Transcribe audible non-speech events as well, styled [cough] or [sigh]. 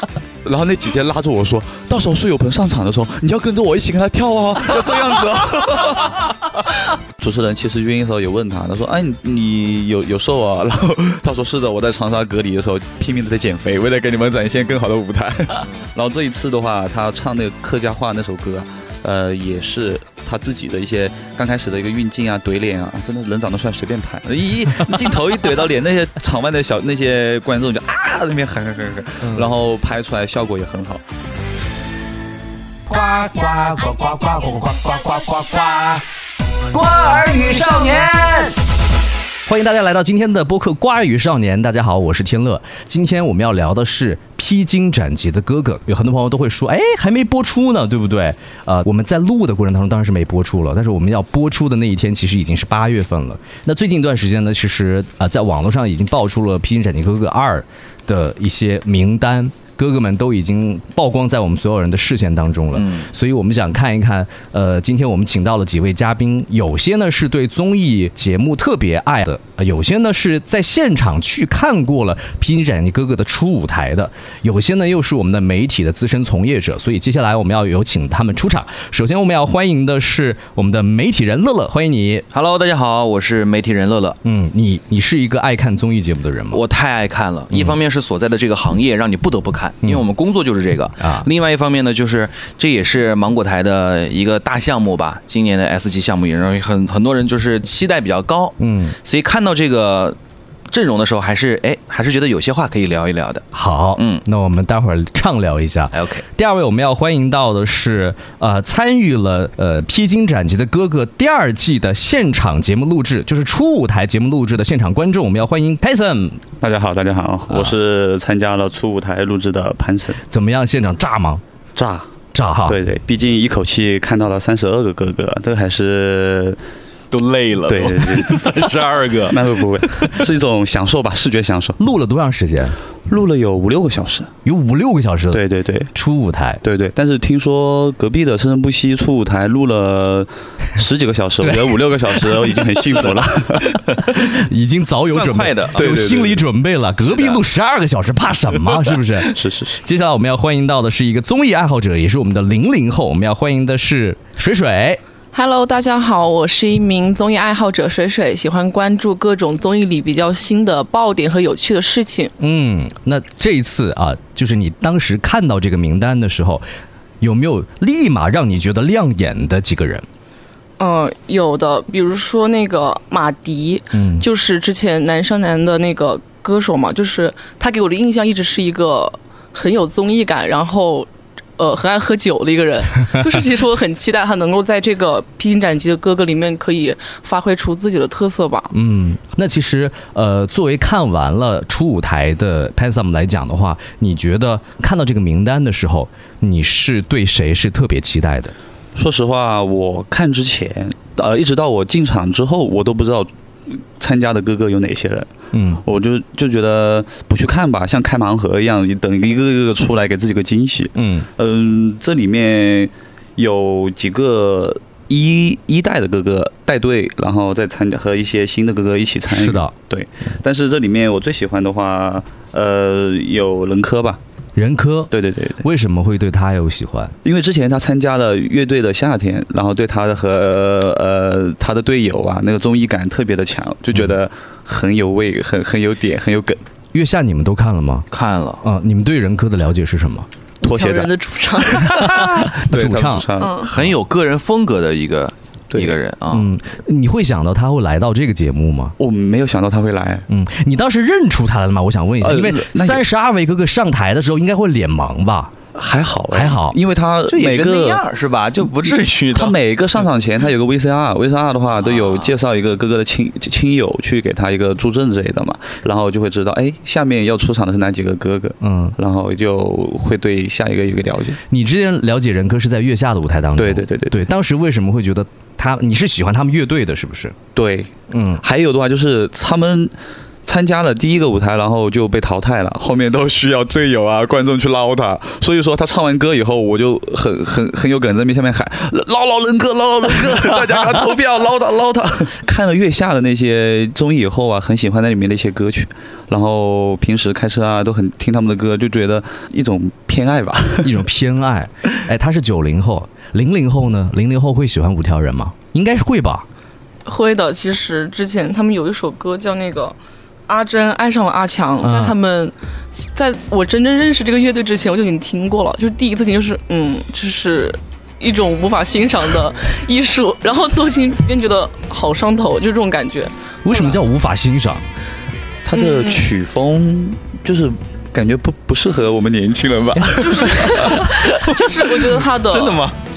然后那姐姐拉着我说，到时候苏有朋上场的时候，你要跟着我一起跟他跳 [laughs] 哦，要这样子哦。 [laughs] 主持人其实晕的时候也问他，他说：“哎，你你有有瘦啊？”然后他说：“是的，我在长沙隔离的时候拼命的在减肥，为了给你们展现更好的舞台。”然后这一次的话，他唱那个客家话那首歌，呃，也是他自己的一些刚开始的一个运镜啊、怼脸啊，真的人长得帅随便拍，一一镜头一怼到脸，那些场外的小那些观众就啊那边喊喊喊喊，然后拍出来效果也很好。呱呱呱呱呱呱呱呱呱呱呱，瓜儿与少年。欢迎大家来到今天的播客《瓜语少年》，大家好，我是天乐。今天我们要聊的是披荆斩棘的哥哥。有很多朋友都会说，哎，还没播出呢，对不对？呃，我们在录的过程当中当然是没播出了，但是我们要播出的那一天其实已经是八月份了。那最近一段时间呢，其实啊、呃在网络上已经爆出了《披荆斩棘哥哥二》的一些名单。哥哥们都已经曝光在我们所有人的视线当中了，所以我们想看一看，呃，今天我们请到了几位嘉宾，有些呢是对综艺节目特别爱的，呃有些呢是在现场去看过了《披荆斩棘哥哥》的初舞台的，有些呢又是我们的媒体的资深从业者，所以接下来我们要有请他们出场。首先我们要欢迎的是我们的媒体人乐乐，欢迎你。 Hello，大家好，我是媒体人乐乐。嗯，你你是一个爱看综艺节目的人吗？我太爱看了，一方面是所在的这个行业让你不得不看，因为我们工作就是这个啊另外一方面呢，就是这也是芒果台的一个大项目吧，今年的 S 级项目也让很很多人就是期待比较高，嗯，所以看到这个阵容的时候，还是哎还是觉得有些话可以聊一聊的。好，嗯那我们待会儿畅聊一下。哎 OK，第二位我们要欢迎到的是，呃，参与了呃《披荆斩棘的哥哥》第二季的现场节目录制，就是初舞台节目录制的现场观众，我们要欢迎 Tyson，大家好，大家好，我是参加了初舞台录制的潘神怎么样？现场炸吗？炸，啊炸哈！，对对，毕竟一口气看到了三十二个哥哥，这还是都累了对对对，三十二个那会不 [laughs] 会是一种享受吧？视觉享受，录了多长时间？录了有五六个小时。有五六个小时了。，对对对，初舞台。对对，但是听说隔壁的生生不息初舞台录了 [laughs] 十几个小时，我觉得五六个小 [laughs] 时已经很幸福了。 [laughs] 已经早有算准备快的对有对对心理准备了。隔壁录十二个小时，怕什么？是不是？ [laughs] 是是是，接下来我们要欢迎到的是一个综艺爱好者，也是我们的零零后，我们要欢迎的是水水。 ，Hello，大家好，我是一名综艺爱好者水水，喜欢关注各种综艺里比较新的爆点和有趣的事情。嗯，那这一次啊，就是你当时看到这个名单的时候，有没有立马让你觉得亮眼的几个人？嗯，有的，比如说那个马迪，嗯，就是之前南山南的那个歌手嘛，就是他给我的印象一直是一个很有综艺感，然后呃很爱喝酒的一个人。就是其实我很期待他能够在这个《披荆斩棘的哥哥》里面可以发挥出自己的特色吧。嗯，那其实呃，作为看完了初舞台的 Pansam 来讲的话，你觉得看到这个名单的时候，你是对谁是特别期待的？说实话，我看之前，呃，一直到我进场之后，我都不知道参加的哥哥有哪些人，嗯我就就觉得不去看吧，像开盲盒一样，等一个一个出来给自己个惊喜。嗯嗯，这里面有几个一一代的哥哥带队，然后再参加和一些新的哥哥一起参与。是的，对。但是这里面我最喜欢的话，呃，有任科吧？任科对对对对，为什么会对他有喜欢？因为之前他参加了乐队的夏天，然后对他的和呃他的队友啊，那个综艺感特别的强，就觉得很有味，很很有点，很有梗。月下你们都看了吗？看了，嗯、你们对任科的了解是什么？拖鞋小仔人，的主唱，对主他唱主唱，很有个人风格的一个对一个人啊。嗯，你会想到他会来到这个节目吗？我没有想到他会来。嗯，你当时认出他了吗？我想问一下，呃因为那也三十二位哥哥上台的时候应该会脸盲吧？还好哎，还好因为他就也每觉得那个样儿是吧？就不至于的他每个上场前，他有个 VCR，VCR 的话都有介绍一个哥哥的亲亲友去给他一个助阵之类的嘛，然后就会知道，哎，下面要出场的是哪几个哥哥，嗯，然后就会对下一个有个了解。你之前了解人科是在月下的舞台当中，对对对对嗯对，当时为什么会觉得他？你是喜欢他们乐队的，是不是？对，嗯，还有的话就是他们。参加了第一个舞台，然后就被淘汰了。后面都需要队友啊、观众去捞他。所以说他唱完歌以后，我就很很很有梗，在那边下面喊捞捞人哥，捞捞人哥，大家给啊他投票，捞他捞他。看了月下的那些综艺以后啊，很喜欢那里面的一些歌曲，然后平时开车啊都很听他们的歌，就觉得一种偏爱吧。一种 [laughs] 偏爱。哎，他是九零后，零零后呢？零零后会喜欢五条人吗？应该是会吧。会的，其实之前他们有一首歌叫那个。阿珍爱上了阿强，嗯在他们，在我真正认识这个乐队之前，我就已经听过了。就是第一次听，就是嗯，就是一种无法欣赏的艺术，然后都已经便觉得好上头，就这种感觉。为什么叫无法欣赏？他的嗯嗯曲风就是感觉不不适合我们年轻人吧？就是我觉得他的真的吗？